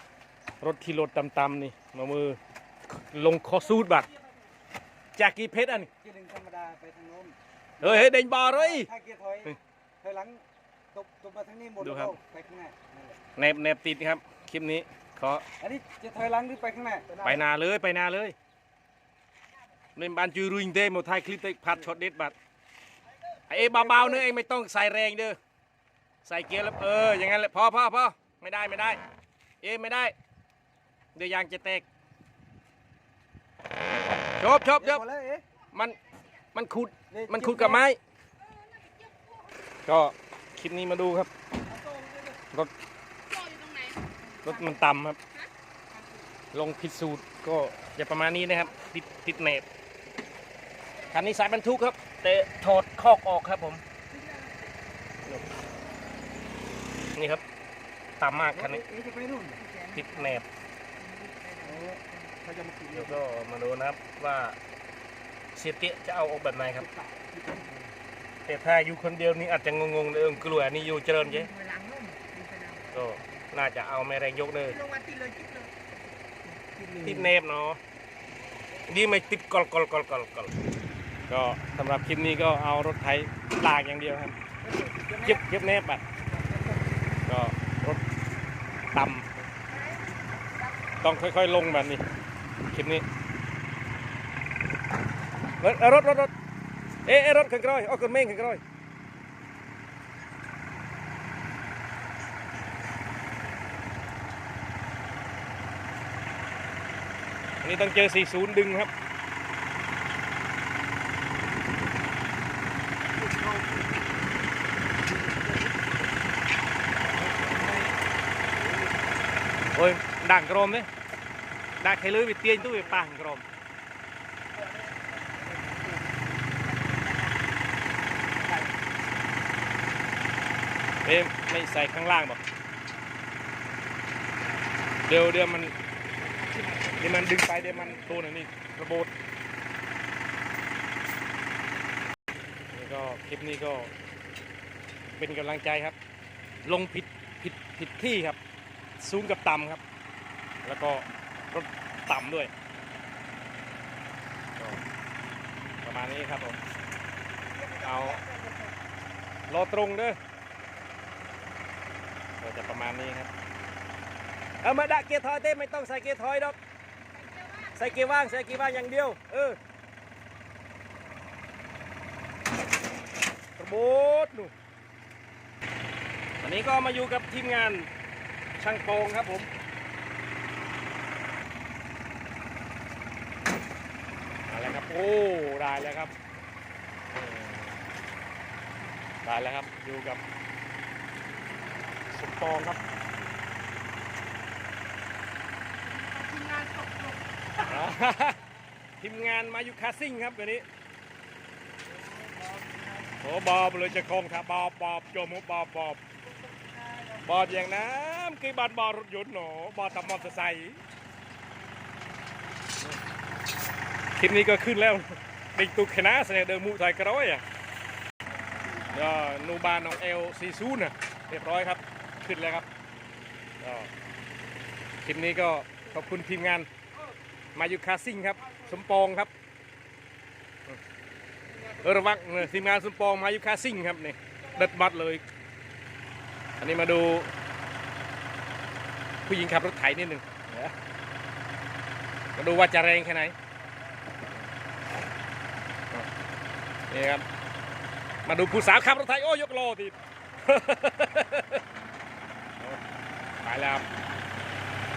รถที่รถตำๆนี่ มามือลงคอสูดบัดจากกี่เพชรอันนี้เกียร์หนึ่งธรรมดาไปทางโน้นเฮ้ยเฮ้ยเด้งบอเลยถ้าเกียร์ถอยนี่ถอยหลังตบตบมาทางนี้หมดดูแล้วครับก็ไปข้างหน้านั่นแหละแนบแนบติดครับ คลิปนี้ขออันนี้จะถอยหลังหรือไปข้างหน้าไปนาเลยไปนาเลยเล่นบานจูรุยเต้หมดท้ายคลิปเต้พัดช็อตเด็ดบัดไอ้เอ้เบาๆเนื้อะเองไม่ต้องใส่แรงเด้อ ใส่เกียร์แล้วเอออย่างนั้นแหละพอพอพอไม่ได้ไม่ได้ เอ้ไม่ได้ เดี๋ยวยางจะแตกชบชบชเดี๋ยวบหมดแล้วเอ๊ะมันมันขุดนี่มันขุดกับไม้ ก็คลิปนี้มาดูครับรถรถมันต่ำครับ ลงผิดสูตรก็จะประมาณนี้นะครับ ติดติดเนบคันนี้สายบรรทุกครับ แต่ถอดคอกออกครับผม นี่ครับต่ำมากคันนี้เอ๊ะจะไปนู่นติดเนบโอ้เดี๋ยวก็มาดูนะครับว่าเสียเตี้ยจะเอาออกแบบไหนครับ แต่ถ้าอยู่คนเดียวนี่อาจจะงงๆเลยเออกลัวนี่อยู่เจริญเจ๊ถอยหลังนุ่มก็น่าจะเอาไม่แรงยกเลยลงติดเนบเนาะดีไม่ติดกอลกอลกอลกอลกอลก็สำหรับคลิปนี้ก็เอารถไถลากอย่างเดียวครับเก็บเก็บเนบอะ ต่ำต้องค่อยๆลงแบบนี้คลิปนี้รถรถรถเอ๊ะเอ๊ะรถขันกร้อยเอาคนเม่งขันกร้อยอันนี้ต้องเจอ 40 ดึงครับ โอ้ย ด่างกรมเนี่ยด่างใครเลยไปเตียนตู้ไปป่างกรมเอ๊ะไม่ใส่ข้างล่างบอกเดี๋ยวเดี๋ยวมันเดี๋ยวมันดึงไปเดี๋ยวมันโดนอันนี้ระเบิดนี่ก็คลิปนี้ก็เป็นกำลังใจครับ ลงผิดผิดผิดที่ครับ สูงกับต่ำครับ แล้วก็รถต่ำด้วยประมาณนี้ครับผมเอารอตรงเด้อก็จะประมาณนี้ครับเอามาดะเกียร์ถอยเต้ไม่ต้องใส่เกียร์ถอยดอกใส่เกียร์ว่างใส่เกียร์ว่างอย่างเดียวเออระโบดหนูวันนี้ก็มาอยู่กับทีมงานช่างโปงครับผมมา แล้วครับ โอ้ ได้แล้วครับเออได้แล้วครับ อยู่กับสมปองครับทีมงานตกตกทีมงานมาอยู่คาซิ่งครับวันนี้โอ้บอบเลยจะคงครับบอบบอบโจมบอบบอบบอบอย่างน้ำกี่บาทบอรถยนต์หนอบอตำมอเตอร์ไซค์ คลิปนี้ก็ขึ้นแล้วเด็กตุกขนาเสนอเดิมมูไทยกระร้อยอะก็นูบานน้องเอลซีซูน่ะเรียบร้อยครับ ขึ้นแล้วครับคลิปนี้ก็ขอบคุณทีมงานมาอยู่คาซิ่งครับ สมปองครับเออระวังทีมงานสมปองมาอยู่คาซิ่งครับนี่เด็ดบัดเลย อันนี้มาดู ผู้หญิงขับรถไถนิดหนึ่งเดี๋ยวมาดูว่าจะแรงแค่ไหน นี่ครับ มาดูผู้สาวขับรถไทย โอ้ยกโลทีไปแล้ว